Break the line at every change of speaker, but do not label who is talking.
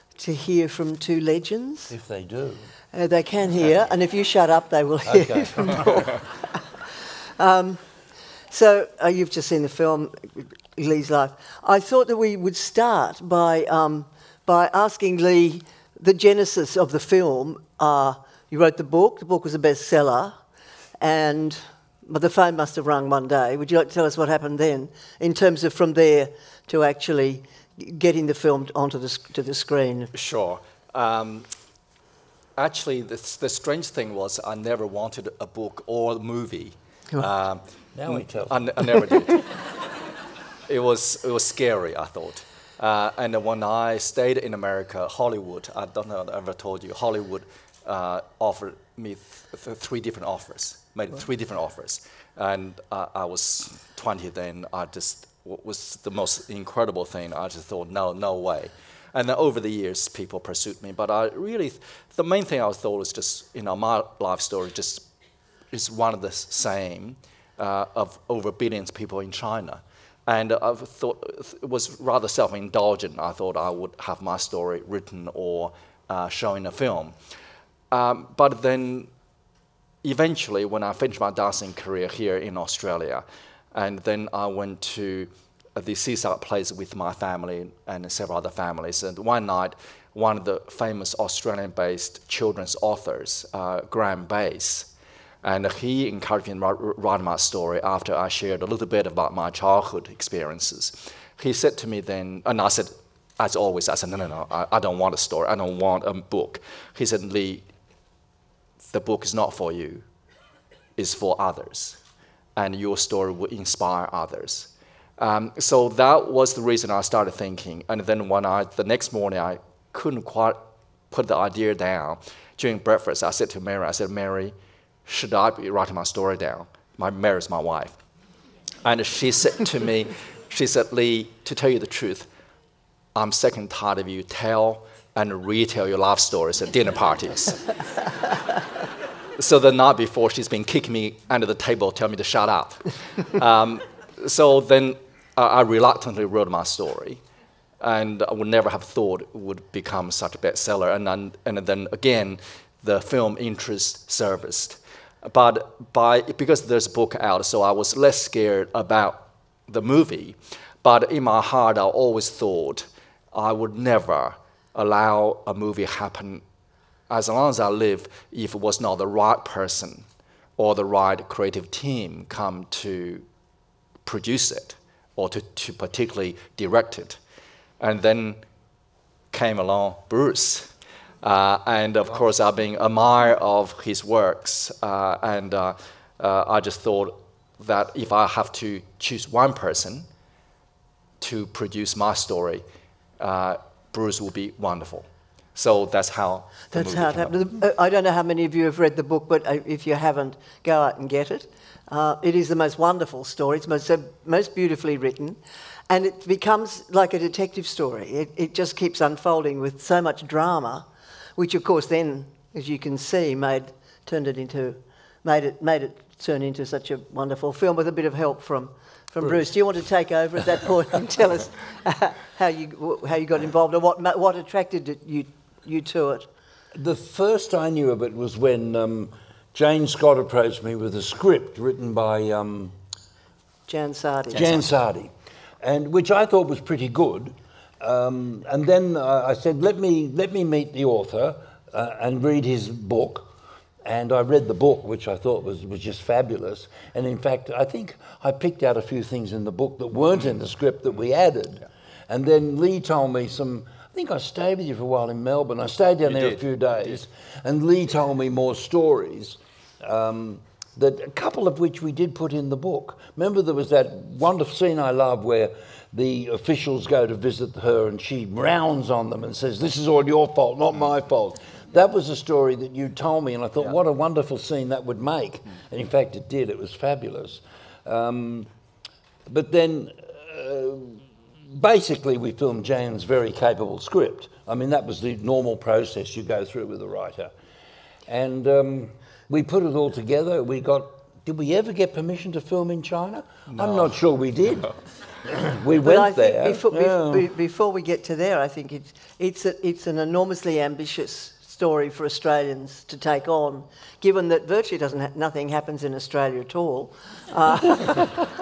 to hear from two legends.
If they do.
Uh, they can hear, and if you shut up, they will hear
Okay.
Paul. um, so uh, you've just seen the film Li's life. I thought that we would start by um, by asking Li the genesis of the film. Uh, you wrote the book. The book was a bestseller, and the phone must have rung one day. Would you like to tell us what happened then, in terms of from there to actually getting the film onto the to the screen?
Sure. Um, actually, the, the strange thing was I never wanted a book or a movie. Um,
Now he tells
I, n- I never did. it was it was scary. I thought. Uh, and when I stayed in America, Hollywood, I don't know if I ever told you, Hollywood uh, offered me th- th- three different offers, made three different offers. And uh, I was 20 then. I just, what was the most incredible thing. I just thought, no, no way. And then over the years, people pursued me. But I really, the main thing I thought was just, you know, my life story just is one of the same uh, of over billions of people in China. And I thought it was rather self-indulgent. I thought I would have my story written or uh, shown in a film. Um, but then eventually, when I finished my dancing career here in Australia, and then I went to uh, the seaside place with my family and several other families. And one night, one of the famous Australian-based children's authors, uh, Graeme Base, and he encouraged me to write- my story after I shared a little bit about my childhood experiences. He said to me then, and I said, as always, I said, no, no, no, I, I don't want a story, I don't want a book. He said, Li, the book is not for you, it's for others. And your story will inspire others. Um, so that was the reason I started thinking. And then when I, the next morning, I couldn't quite put the idea down. During breakfast, I said to Mary, I said, Mary, should I be writing my story down? My Mary is my wife. And she said to me, she said, Li, to tell you the truth, I'm sick and tired of you tell and retell your love stories at dinner parties. so the night before, she's been kicking me under the table, telling me to shut up. Um, so then uh, I reluctantly wrote my story. And I would never have thought it would become such a bestseller. And then, and then again, the film interest surfaced. But by, because there's a book out, so I was less scared about the movie. But in my heart, I always thought I would never allow a movie happen as long as I live if it was not the right person or the right creative team come to produce it or to, to particularly direct it. And then came along Bruce. Uh, and of course, I've been admirer of his works. Uh, and uh, uh, I just thought that if I have to choose one person to produce my story, uh, Bruce will be wonderful. So that's how
That's how it happened. Uh, I don't know how many of you have read the book, but uh, if you haven't, go out and get it. Uh, it is the most wonderful story. It's most, so most beautifully written. And it becomes like a detective story. It, it just keeps unfolding with so much drama, which, of course, then, as you can see, made, turned it into, made it, made it turn into such a wonderful film with a bit of help from, from Bruce. Do you want to take over at that point and tell us uh, how you, how you got involved and what, what attracted you, you to it?
The first I knew of it was when um, Jane Scott approached me with a script written by um,
Jan Sardi.
Jan Sardi, and which I thought was pretty good. Um, and then uh, I said, let me, let me meet the author uh, and read his book. And I read the book, which I thought was, was just fabulous. And in fact, I think I picked out a few things in the book that weren't in the script that we added. And then Li told me some, I think I stayed with you for a while in Melbourne. I stayed down
You
there
did,
a few days. And Li told me more stories. Um, that a couple of which we did put in the book. Remember, there was that wonderful scene I love where the officials go to visit her and she rounds on them and says, This is all your fault, not my fault. That was a story that you told me, and I thought, what a wonderful scene that would make. And in fact, it did, it was fabulous. Um, but then, uh, basically, we filmed Jan's very capable script. I mean, that was the normal process you go through with a writer. And um, we put it all together. We got Did we ever get permission to film in China? I'm not sure we did. we
But
went
I think
there.
before,
yeah.
be- before we get to there, I think it's, it's, a, it's an enormously ambitious story for Australians to take on, given that virtually doesn't ha- nothing happens in Australia at all. Uh,